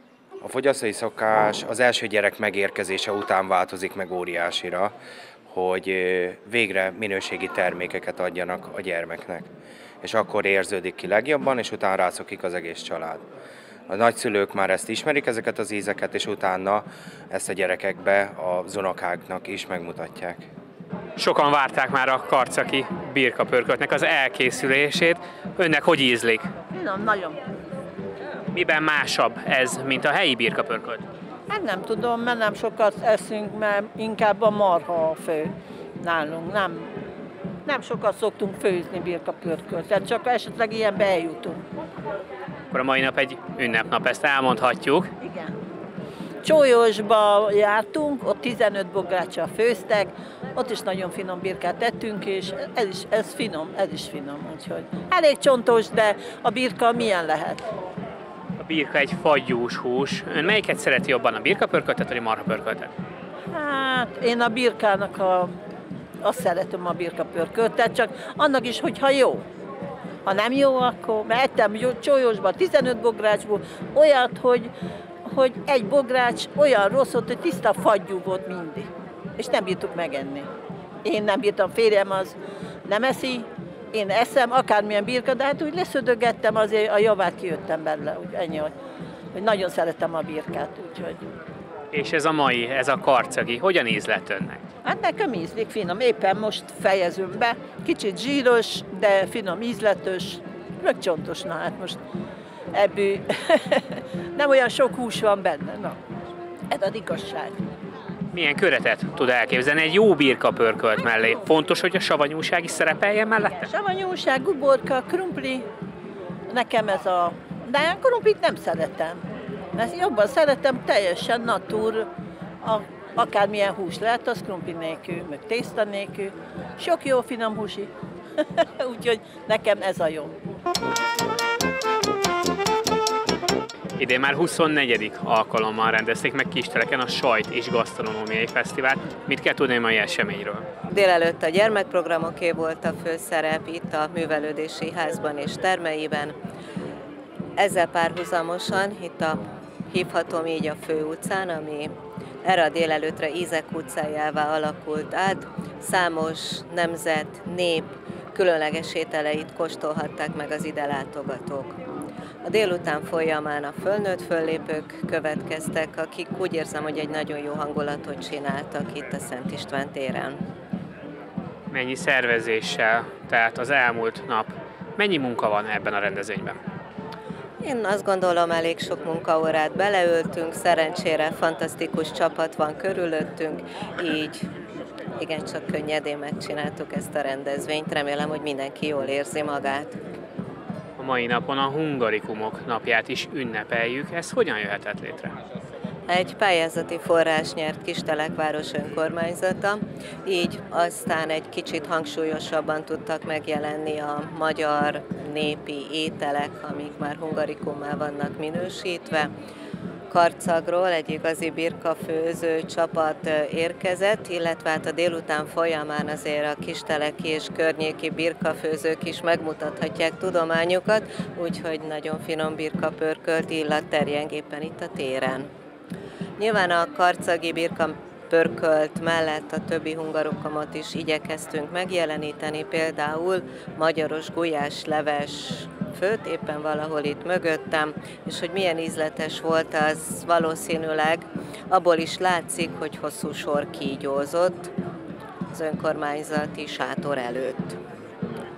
A fogyasztói szokás az első gyerek megérkezése után változik meg óriásira, hogy végre minőségi termékeket adjanak a gyermeknek. És akkor érződik ki legjobban, és utána rászokik az egész család. A nagyszülők már ezt ismerik, ezeket az ízeket, és utána ezt a gyerekekbe, a unokáknak is megmutatják. Sokan várták már a karcaki birkapörköltnek az elkészülését. Önnek hogy ízlik? Finom, nagyon. Miben másabb ez, mint a helyi birkapörkölt? Hát nem tudom, mert nem sokat eszünk, mert inkább a marha a fő nálunk, nem Nem sokat szoktunk főzni birkapörkölt, tehát csak esetleg ilyenbe eljutunk. Akkor a mai nap egy ünnepnap, ezt elmondhatjuk. Igen. Csólyosba jártunk, ott 15 bográccsal főztek, ott is nagyon finom birkát tettünk, és ez is ez finom, ez is finom, úgyhogy elég csontos, de a birka milyen lehet? Birka egy fagyús hús. Ön melyiket szereti jobban, a birkapörköltet vagy a marhapörköltet? Hát én a birkának a, azt szeretem a birkapörköltet, csak annak is, hogyha jó. Ha nem jó, akkor mert ettem csólyosban 15 bográcsból olyat, hogy, hogy egy bogrács olyan rossz volt, hogy tiszta fagyú volt mindig. És nem bírtuk megenni. Én nem bírtam, férjem az nem eszi, én eszem, akármilyen birka, de hát úgy leszödögettem, azért a javát kijöttem belőle, úgy ennyi, hogy, hogy nagyon szeretem a birkát, úgyhogy. És ez a mai, ez a karcagi, hogyan ízlet önnek? Hát nekem ízlik finom, éppen most fejezünk be, kicsit zsíros, de finom ízletes, meg csontos, na hát most ebből nem olyan sok hús van benne, na. Ez az igazság. Milyen köretet tud elképzelni egy jó birka pörkölt mellé? Fontos, hogy a savanyúság is szerepeljen mellette? Savanyúság, guborka, krumpli, nekem ez a... De a krumplit nem szeretem. Ezt jobban szeretem teljesen natur, a, akármilyen hús lehet, az krumpli nélkül, meg tészta nélkül. Sok jó finom húsi. Úgyhogy nekem ez a jó. Idén már 24. alkalommal rendezték meg Kisteleken a Sajt és Gasztronómiai Fesztivált. Mit kell tudni a mai eseményről? Délelőtt a gyermekprogramoké volt a főszerep itt a művelődési házban és termeiben. Ezzel párhuzamosan itt a hívhatom így a főutcán, ami erre a délelőtre Ízek utcájává alakult át. Számos nemzet, nép különleges ételeit kóstolhatták meg az ide látogatók. A délután folyamán a fölnőtt föllépők következtek, akik úgy érzem, hogy egy nagyon jó hangulatot csináltak itt a Szent István téren. Mennyi szervezéssel, tehát az elmúlt nap, mennyi munka van ebben a rendezvényben? Én azt gondolom, elég sok munkaórát beleöltünk, szerencsére fantasztikus csapat van körülöttünk, így igen, csak könnyedén megcsináltuk ezt a rendezvényt. Remélem, hogy mindenki jól érzi magát. A mai napon a hungarikumok napját is ünnepeljük. Ez hogyan jöhetett létre? Egy pályázati forrás nyert Kistelekváros önkormányzata, így aztán egy kicsit hangsúlyosabban tudtak megjelenni a magyar népi ételek, amik már hungarikummá vannak minősítve. Karcagról egy igazi birkafőző csapat érkezett, illetve hát a délután folyamán azért a kisteleki és környéki birkafőzők is megmutathatják tudományukat, úgyhogy nagyon finom birkapörkölt illat terjeng éppen itt a téren. Nyilván a karcagi birka pörkölt mellett a többi hungarokomat is igyekeztünk megjeleníteni, például magyaros gulyás leves főt, éppen valahol itt mögöttem, és hogy milyen ízletes volt, az valószínűleg abból is látszik, hogy hosszú sor kígyózott az önkormányzati sátor előtt.